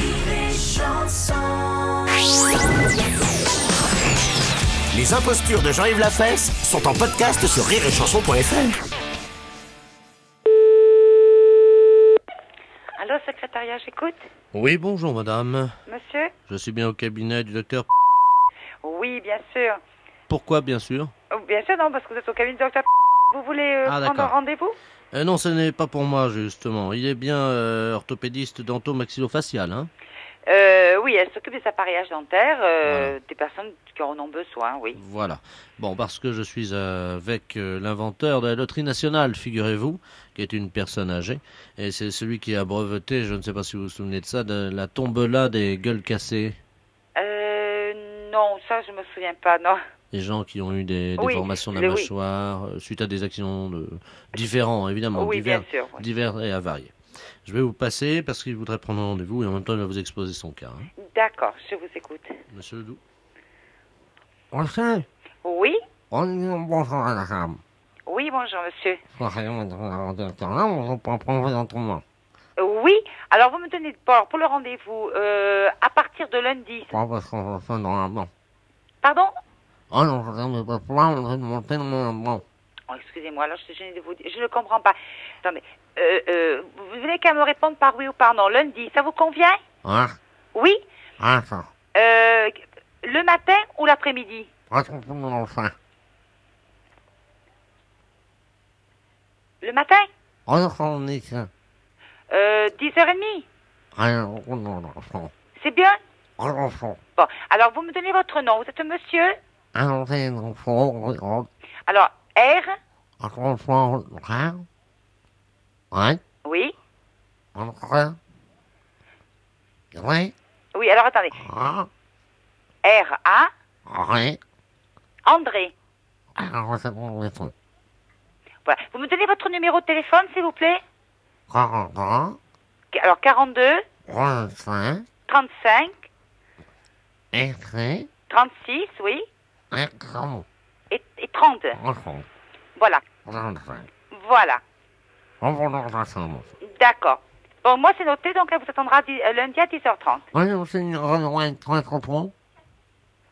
Les impostures de Jean-Yves Lafesse sont en podcast sur rireetchanson.fr. Allô, secrétariat, j'écoute. Oui, bonjour madame. Monsieur Je suis bien au cabinet du docteur. Oui, bien sûr. Pourquoi bien sûr Oh, bien sûr, non, parce que vous êtes au cabinet du docteur. Vous voulez euh, Ah, prendre d'accord. rendez-vous Euh, Non, ce n'est pas pour moi justement. Il est bien euh, orthopédiste dentomaxillofacial, hein euh, Oui, elle s'occupe des appareillages dentaires euh, des personnes qui en ont besoin, oui. Voilà. Bon, parce que je suis euh, avec euh, l'inventeur de la loterie nationale, figurez-vous, qui est une personne âgée, et c'est celui qui a breveté, je ne sais pas si vous vous souvenez de ça, de la tombola des gueules cassées. Euh, non, ça, je me souviens pas, non. Les gens qui ont eu des Oui, déformations de la le- oui. mâchoire euh, suite à des accidents de... différents, évidemment, oui, divers. bien sûr. oui. divers et avariés. Je vais vous passer parce qu'il voudrait prendre rendez-vous et en même temps il va vous exposer son cas. hein. D'accord, je vous écoute. Monsieur Ledoux. Bonjour, Oui bonjour, bonjour à la femme. Oui, bonjour, monsieur. Soyons dans le là, on peut prendre dans tout le monde. Euh, oui, alors vous me donnez de bord pour le rendez-vous euh, à partir de lundi. Pas parce qu'on se sent dans la banque. Pardon Ah non, je ne peux pas, on veut monter dans la banque. Oh, excusez-moi, alors je suis gênée de vous dire, je ne comprends pas. Attendez, euh, euh, vous venez qu'à me répondre par oui ou par non. Lundi, ça vous convient Ah, Oui ah, ça. Euh, Le matin ou l'après-midi Pas tout le monde le sait. Le matin On est en Nice. euh, 10h30 Allez, on est dans le fond. C'est bien On est dans le fond. Bon, alors vous me donnez votre nom. Vous êtes monsieur Allez, dans le fond, on est dans le fond. Alors, R Attends, on est dans le fond. Ouais, Oui on est dans le fond. Ouais, Oui, alors attendez. ah, R-A ouais. André. Alors, c'est bon, c'est bon. Voilà. Vous me donnez votre numéro de téléphone, s'il vous plaît 40 ans, Qu- Alors, 42 on le sait. 35 écrit 36, oui, et comme et, et 30. enfant. Voilà, L'enfant. voilà. On va dans la chambre. D'accord. Bon, moi, c'est noté, donc elle vous attendra à dix- euh, lundi à 10h30. On est aussi une renommée très propre.